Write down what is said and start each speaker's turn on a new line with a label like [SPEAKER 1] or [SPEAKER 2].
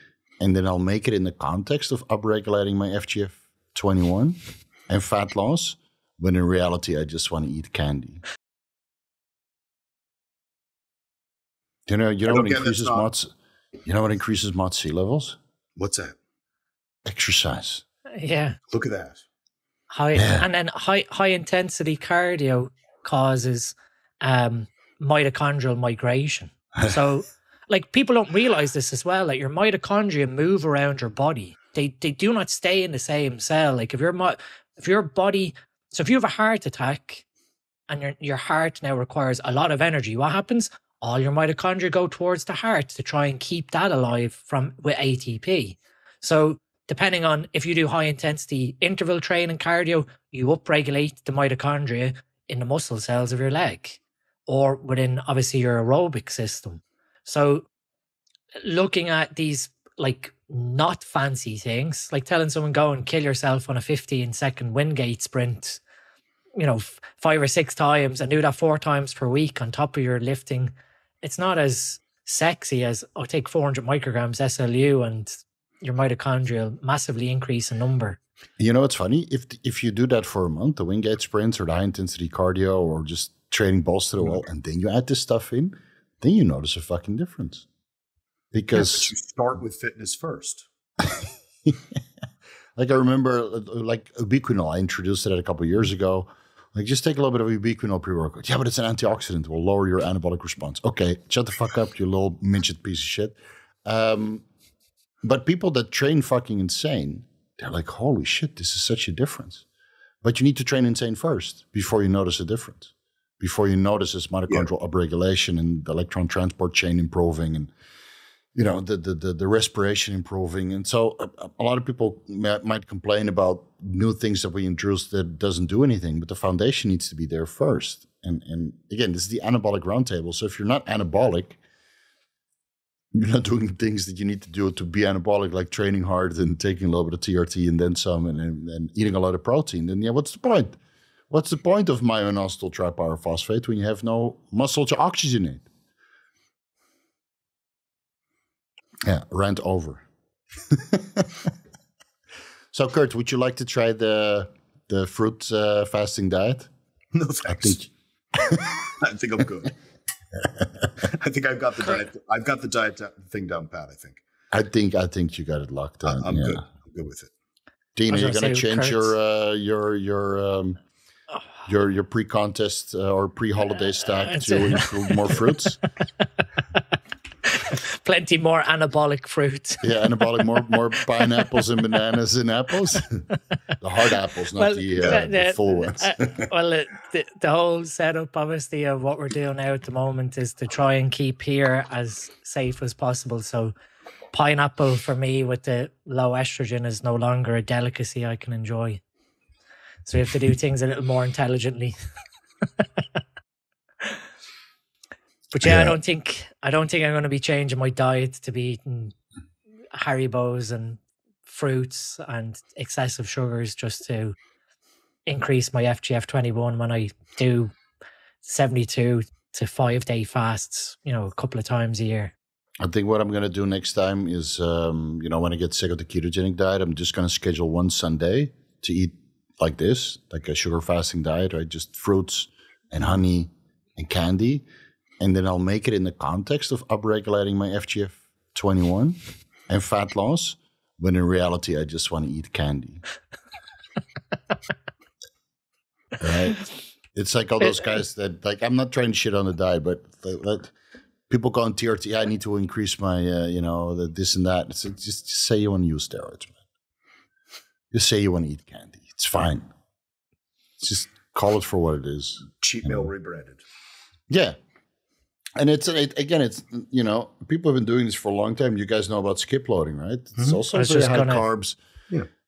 [SPEAKER 1] And then I'll make it in the context of upregulating my FGF 21 and fat loss. When in reality, I just want to eat candy. You know, you know what increases MOTS? You know what increases MOTS-c levels?
[SPEAKER 2] What's that?
[SPEAKER 1] Exercise.
[SPEAKER 3] Yeah.
[SPEAKER 2] Look at that.
[SPEAKER 3] High
[SPEAKER 1] Yeah.
[SPEAKER 3] and then high high intensity cardio causes um mitochondrial migration. So like people don't realize this as well. Like your mitochondria move around your body. They they do not stay in the same cell. Like if your if your body so if you have a heart attack and your your heart now requires a lot of energy, what happens? All your mitochondria go towards the heart to try and keep that alive from with ATP. So depending on if you do high intensity interval training cardio, you upregulate the mitochondria in the muscle cells of your leg or within obviously your aerobic system. So looking at these like not fancy things, like telling someone go and kill yourself on a 15 second Wingate sprint, you know, f- five or six times and do that four times per week on top of your lifting, it's not as sexy as oh take 400 micrograms SLU and your mitochondria massively increase in number.
[SPEAKER 1] You know, it's funny if if you do that for a month, the Wingate sprints or the high intensity cardio or just training balls to the wall, and then you add this stuff in, then you notice a fucking difference. Because,
[SPEAKER 2] but you start with fitness first.
[SPEAKER 1] like, I remember, like ubiquinol, I introduced it a couple of years ago. Like, just take a little bit of ubiquinol pre workout. Yeah, but it's an antioxidant. It will lower your anabolic response. Okay, shut the fuck up, you little midget piece of shit. Um, but people that train fucking insane, they're like, holy shit, this is such a difference. But you need to train insane first before you notice a difference. Before you notice this mitochondrial upregulation and the electron transport chain improving and you know the the the, the respiration improving. And so a, a lot of people might, might complain about new things that we introduce that doesn't do anything, but the foundation needs to be there first. And and again, this is the anabolic roundtable. So if you're not anabolic, you're not doing the things that you need to do to be anabolic, like training hard and taking a little bit of TRT and then some and, and, and eating a lot of protein, then yeah, what's the point? What's the point of myoinositol tripyrophosphate when you have no muscle to oxygenate? Yeah, rant over. so, Kurt, would you like to try the the fruit uh, fasting diet?
[SPEAKER 2] No
[SPEAKER 1] I
[SPEAKER 2] thanks.
[SPEAKER 1] think
[SPEAKER 2] I think I'm good. I think I've got the diet. I've got the diet thing down pat. I think
[SPEAKER 1] I think I think you got it locked
[SPEAKER 2] I-
[SPEAKER 1] down.
[SPEAKER 2] I'm
[SPEAKER 1] yeah.
[SPEAKER 2] good. I'm good with it.
[SPEAKER 1] Dean, are you
[SPEAKER 3] gonna
[SPEAKER 1] going to
[SPEAKER 3] say,
[SPEAKER 1] change
[SPEAKER 3] Kurt-
[SPEAKER 1] your uh, your your um, your your pre-contest uh, or pre-holiday stack to include more fruits?
[SPEAKER 3] Plenty more anabolic fruit.
[SPEAKER 1] Yeah, anabolic more more pineapples and bananas and apples. the hard apples, not
[SPEAKER 3] Well,
[SPEAKER 1] the, uh,
[SPEAKER 3] the-
[SPEAKER 1] the full ones.
[SPEAKER 3] Uh, well, the, the whole setup, obviously, of what we're doing now at the moment is to try and keep here as safe as possible. So, pineapple for me with the low estrogen is no longer a delicacy I can enjoy. So, we have to do things a little more intelligently. but yeah, I don't think I don't think I'm going to be changing my diet to be eating Haribos and fruits and excessive sugars just to increase my FGF21 when I do 72 to five day fasts, you know, a couple of times a year.
[SPEAKER 1] I think what I'm going to do next time is, um, you know, when I get sick of the ketogenic diet, I'm just going to schedule one Sunday to eat like this, like a sugar fasting diet, right? Just fruits and honey and candy. And then I'll make it in the context of upregulating my FGF 21 and fat loss. When in reality, I just want to eat candy. right? It's like all those guys that, like, I'm not trying to shit on the diet, but like, people go on TRT. I need to increase my, uh, you know, the, this and that. It's, just, just say you want to use steroids, man. Just say you want to eat candy. It's fine. Just call it for what it is.
[SPEAKER 2] Cheat meal rebranded.
[SPEAKER 1] Yeah. And it's it, again, it's you know, people have been doing this for a long time. You guys know about skip loading, right? It's
[SPEAKER 2] Mhm.
[SPEAKER 1] Also very
[SPEAKER 3] just
[SPEAKER 1] high
[SPEAKER 3] gonna-
[SPEAKER 1] carbs.
[SPEAKER 2] Yeah.